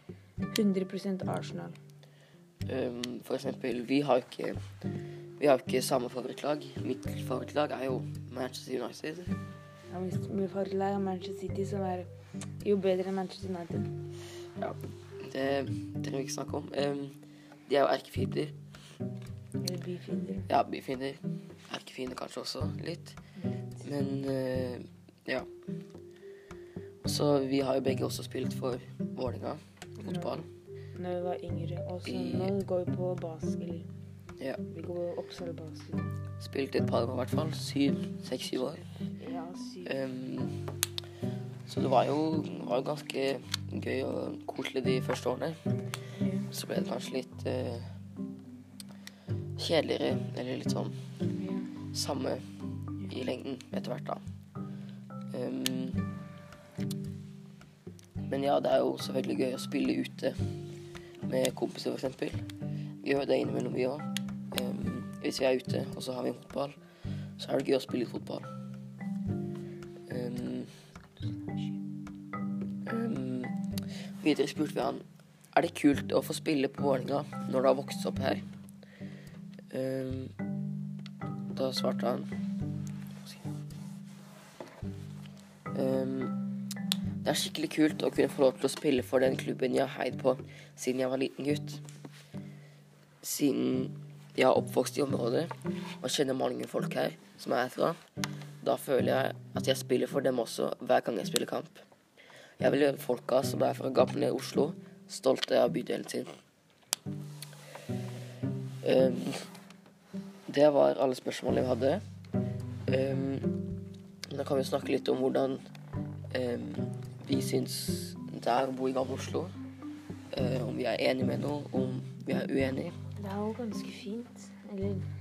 100 Arsenal. Um, for eksempel, vi har ikke vi har ikke samme favorittlag. Mitt favorittlag er jo Manchester United. Ja, mitt favorittlag er Manchester City, som er jo bedre enn Manchester United. Ja, det trenger vi ikke snakke om. Um, de er jo erkefiender. Eller byfiender. Ja, byfiender. Erkefiender kanskje også, litt. Men uh, ja. Så vi har jo begge også spilt for Vålerenga fotball. Når vi var yngre. Og så nå går vi på basket. Ja. Vi går Oppsal basket. Spilte et par år i hvert fall. Syv, seks-syv år. Ja, syv. Um, så det var jo, var jo ganske gøy og koselig de første årene. Ja. Så ble det kanskje litt uh, kjedeligere, eller litt sånn Ja. samme i lengden etter hvert, da. Um, men ja, det er jo selvfølgelig gøy å spille ute med kompiser, f.eks. Vi gjør det innimellom, vi òg. Um, hvis vi er ute og så har vi fotball, så er det gøy å spille fotball. Um, um, videre spurte vi han er det kult å få spille på Vålerenga når du har vokst opp her. Da svarte han Det er skikkelig kult å kunne få lov til å spille for den klubben jeg har heid på siden jeg var liten gutt. Siden jeg har oppvokst i området og kjenner mange folk her som er herfra, da føler jeg at jeg spiller for dem også hver gang jeg spiller kamp. Jeg vil gjøre folka som er fra gamle Oslo, stolte av bydelen sin. Um, det var alle spørsmålene vi hadde. Um, da kan vi snakke litt om hvordan um, vi syns det er å bo i Gamle Oslo. Uh, om vi er enige med noe, om vi er uenige. Det er jo ganske fint. Eller